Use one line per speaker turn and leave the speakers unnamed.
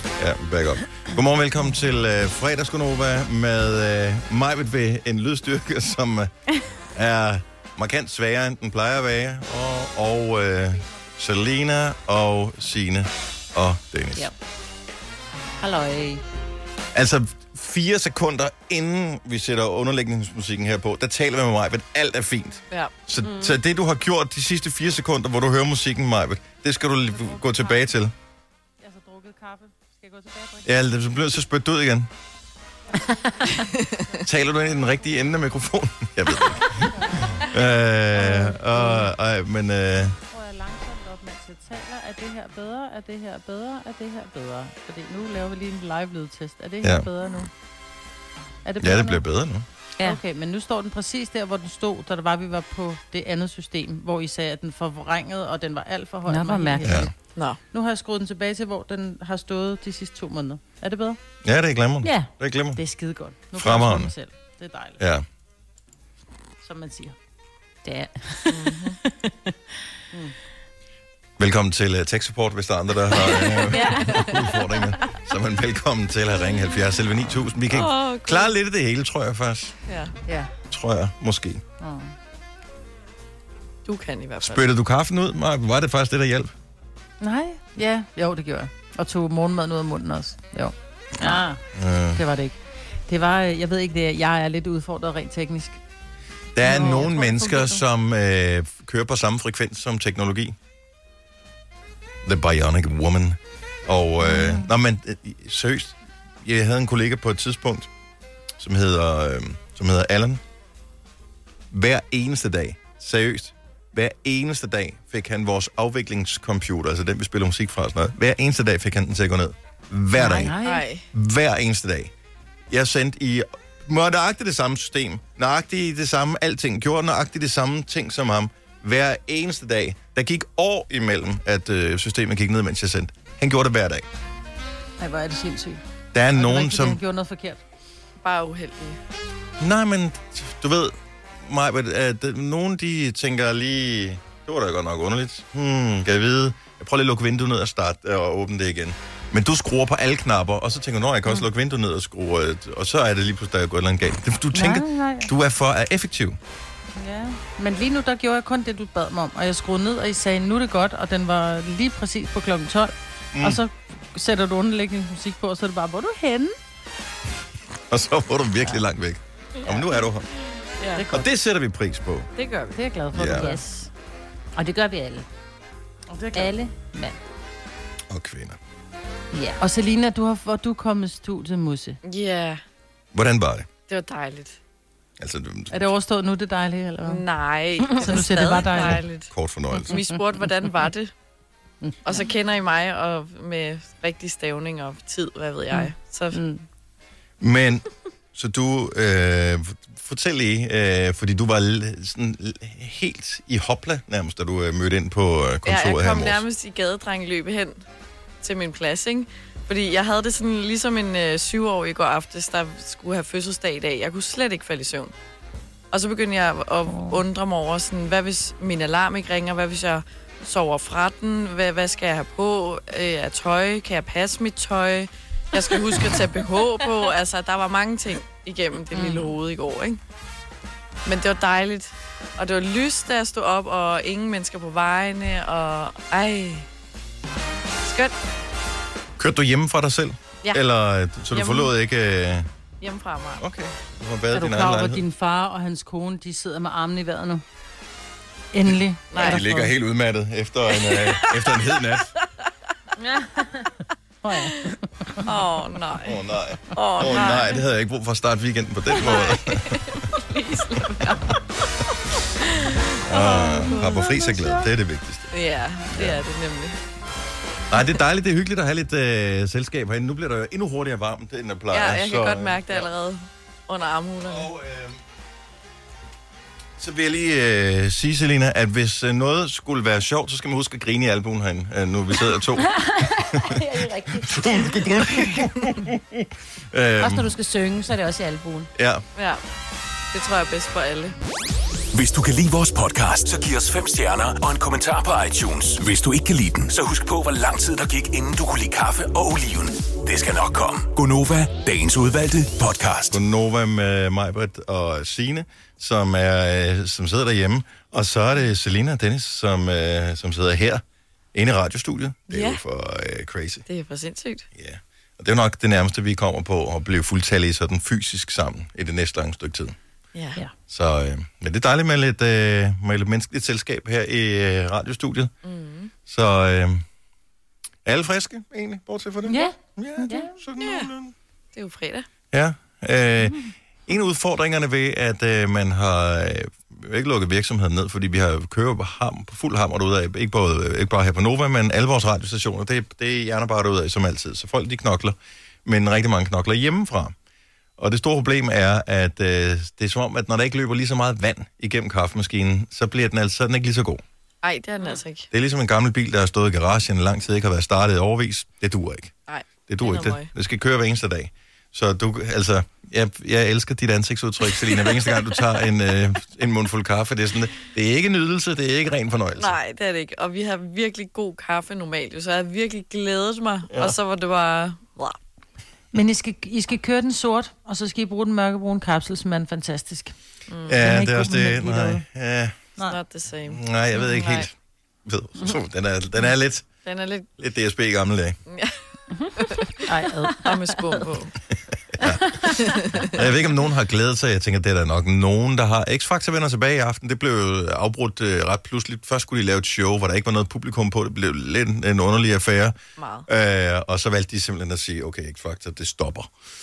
Ja, back up. Godmorgen, velkommen til uh, fredagskonova med uh, Majbet ved en lydstyrke, som uh, er markant sværere, end den plejer at være. Og, og uh, Selena og Sine og Dennis.
Ja. Halløj.
Altså, fire sekunder inden vi sætter underlægningsmusikken her på, der taler vi med Majbet. Alt er fint.
Ja.
Så, mm. så det, du har gjort de sidste fire sekunder, hvor du hører musikken, Majbet, det skal du l- gå tilbage til.
Jeg har drukket kaffe. Skal jeg gå tilbage og drikke?
Ja, eller så bliver så spyttet ud igen. Taler du ind i den rigtige ende af mikrofonen? Jeg ved det ikke. øh, og, og, men øh,
Prøver jeg langsomt op, mens jeg taler. Er det her bedre? Er det her bedre? Er det her bedre? Fordi nu laver vi lige en live lydtest. Er det her
Ja.
ja. bedre nu? Er det
ja, det
nu?
bliver bedre nu.
Ja. Okay, men nu står den præcis der, hvor den stod, da det var, vi var på det andet system, hvor I sagde, at den forvrængede, og den var alt for høj.
Nå,
Den var
hvor
helt
mærkeligt.
hævet.
Nå.
Nu har jeg skruet den tilbage til, hvor den har stået de sidste to måneder. Er det bedre?
Ja, det er glemmer.
Ja.
Det er glemmer.
Det er skide godt. Nu kan jeg
Fremragende.
styre mig selv. Det er dejligt, ja.
Ja.
som man siger. Mhm.
Det er.
Velkommen til uh, tech support, hvis der er andre, der har uh, udfordringer. Så er man velkommen til at ringe 70 11 9000. Vi kan
Åh,
oh, klare lidt af det hele, tror jeg faktisk.
Ja.
Ja.
Tror jeg, måske.
Oh.
Du kan i hvert fald.
Spyttede du kaffen ud? Nej, var det faktisk det, der hjalp?
Nej, ja. Jo, det gjorde jeg. Og tog morgenmaden ud af munden også. Jo. Ja, ah,
Øh,
det var det ikke. Det var, øh, jeg ved ikke, det er, jeg er lidt udfordret rent teknisk.
der er
Nå, jeg tror,
nogle
det
mennesker,
fungerer.
som øh, kører på samme frekvens som teknologi. The Bionic Woman. Og, øh, mm. nå, men øh, seriøst, jeg havde en kollega på et tidspunkt, som hedder, øh, som hedder Allan. Hver eneste dag, seriøst, hver eneste dag fik han vores afviklingscomputer, altså den, vi spiller musik fra og sådan noget. Hver eneste dag fik han den til at gå ned. Hver dag.
Nej.
hver eneste dag. Jeg sendte i må nøjagtigt det samme system, nøjagtigt det samme alting, gjorde nøjagtigt det samme ting som ham, hver eneste dag. Der gik år imellem, at øh, systemet gik ned, mens jeg sendte. Han gjorde det hver dag.
Nej, hvor er det sindssygt.
Der er
Og det var
nogen,
ikke, fordi
som...
Han gjorde noget forkert.
Bare uheldig.
Nej, men du ved, mig, at øh, nogen de tænker lige, det var da godt nok underligt. Hmm, kan jeg vide? Jeg prøver lige at lukke vinduet ned og starte øh, og åbne det igen. Men du skruer på alle knapper, og så tænker du, "Nå, jeg kan også lukke vinduet ned og skrue, øh, og så er det lige pludselig, der er gået et eller andet galt. Det- Du tænker,
Nej, nej.
du er for øh, effektiv.
Ja. Men lige nu, der gjorde jeg kun det, du bad mig om. Og jeg skruede ned, og I sagde, nu er det godt. Og den var lige præcis på klokken 12. Mm. Og så sætter du underlægningsmusik på, og så er det bare, hvor er du henne?
Og så var du virkelig langt væk. Og nu er du her.
Ja.
Og det sætter vi pris på.
Det gør vi.
Det er jeg glad for,
Ja.
yeah. du gør.
Yes. Og det gør vi alle.
Det er
Alle mand.
og kvinder.
Ja.
Og Selina, du har, hvor du er kommet i studiet, Musse.
Ja,
Hvordan var det?
det var dejligt.
Altså, du-
Er det overstået nu, det er dejligt, eller hvad?
Nej,
Så du siger, det var
stadig
dejligt. Mm.
kort fornøjelse.
Vi spurgte, hvordan var det? Og så kender I mig og med rigtig stavning og tid, hvad ved jeg. Så
Mm.
Men, så du, øh, fortæl lige, øh, fordi du var l- sådan l- helt i hopla nærmest, da du øh, mødte ind på øh,
ja,
kontoret
jeg
her
kom
i morges.
nærmest i gadedrengeløb hen til min plads, ikke? Fordi jeg havde det sådan ligesom en øh, syvårig i går aftes, der skulle have fødselsdag i dag. Jeg kunne slet ikke falde i søvn. Og så begyndte jeg at undre mig over, sådan, hvad hvis min alarm ikke ringer? Hvad hvis jeg sover fra den? Hvad, hvad skal jeg have på øh, af tøj? Kan jeg passe mit tøj? Jeg skal huske at tage BH på. Altså, der var mange ting igennem det lille hoved i går, ikke? Men det var dejligt. Og det var lyst, da jeg stod op, og ingen mennesker på vejene, og ej... Skønt
Kørte du hjemme fra dig selv?
Ja.
Eller, øh, så du
Hjemme.
forlod ikke... Øh,
hjemmefra mig.
okay, du har været
Er
i
du
din
klar
egen
over, at
lejlighed.
din far og hans kone, de sidder med armen i vejret nu? Endelig.
Nej.
er
De
der
ligger
fred.
helt udmattet efter en, øh, efter en hed nat.
Åh, ja.
Åh, oh, nej.
Åh oh, nej.
Åh,
Åh
oh,
oh, nej,
nej.
det havde jeg ikke brug for at starte weekenden på den måde.
Please, lad
Ah, har på fri så glad, det er det vigtigste.
være. Ja, det er det nemlig.
Nej, det er dejligt, det er hyggeligt at have lidt øh, selskab herinde. Nu bliver der jo endnu hurtigere varmt, end der plejer.
Ja, jeg kan
så,
godt
øh,
mærke det
ja.
allerede under armhulerne.
Og, øh, så vil jeg lige øh, sige, Selina, at hvis øh, noget skulle være sjovt, så skal man huske at grine i albuen herinde, øh, nu vi sidder to.
Ja, det er rigtigt. Også når
øhm,
du skal synge, så er det også i albuen.
ja.
Ja, det tror jeg er bedst for alle.
Hvis du kan lide vores podcast, så giv os fem stjerner og en kommentar på iTunes. Hvis du ikke kan lide den, så husk på, hvor lang tid der gik, inden du kunne lide kaffe og oliven. Det skal nok komme. Gonova, dagens udvalgte podcast.
Nova med Majbert og Sine, som, er, øh, som sidder derhjemme. Og så er det Selina og Dennis, som, øh, som sidder her inde i radiostudiet. Det er
Ja.
jo for øh, crazy.
Det er for sindssygt.
Ja. Og det er nok det nærmeste, vi kommer på at blive fuldtallige sådan fysisk sammen i det næste lange stykke tid.
Ja.
Ja.
Så øh, men det er dejligt med lidt, øh, med lidt menneskeligt selskab her i øh, radiostudiet. Mm. Så øh, er alle friske egentlig, bortset fra det?
Ja.
Ja, det, er sådan
Ja.
nogenlunde.
Det er jo fredag.
Ja. Øh, en af udfordringerne ved, at øh, man har øh, ikke lukket virksomheden ned, fordi vi har kører på ham, på fuld hammer derude af, ikke, både, øh, ikke bare her på Nova, men alle vores radiostationer, det, det er hjerner bare derude af, som altid. Så folk, de knokler, men rigtig mange knokler hjemmefra. Og det store problem er, at øh, det er som om, at når der ikke løber lige så meget vand igennem kaffemaskinen, så bliver den altså så er den ikke lige så god.
Ej, det er den altså ikke.
Det er ligesom en gammel bil, der har stået i garagen i lang tid, ikke har været startet i overvis. Det duer ikke.
Nej,
Det duer
er
ikke.
noget
Det, det skal køre hver eneste dag. Så du, altså, jeg, jeg elsker dit ansigtsudtryk, Selina. Hver eneste gang, du tager en, øh, en mundfuld kaffe, det er sådan, det er ikke nydelse, det er ikke ren fornøjelse.
Altså.
Nej, det er det ikke. Og vi har virkelig god kaffe normalt, jo, så jeg havde virkelig glædet mig. Ja. Og så var det bare... Blah.
Men I skal, I skal køre den sort, og så skal I bruge den mørkebrune kapsel, som er en fantastisk.
Mm.
Den
ja,
er
det
ikke
er
god
også det.
med
Nej,
derude.
ja,
It's not the same.
nej, jeg ved ikke
Nej.
helt. Ved, så, den, er, den er lidt,
Den er lidt
lidt DSB i gamle dage.
Ej, ad.
og med skum på.
Og Jeg ved ikke, om nogen har glædet sig. Jeg tænker, det er der nok nogen, der har. X-Factor vender tilbage i aften. Det blev jo afbrudt øh, ret pludseligt. Først skulle de lave et show, hvor der ikke var noget publikum på. Det blev lidt en underlig affære.
Meget.
Øh, og så valgte de simpelthen at sige, okay, X-Factor, det stopper.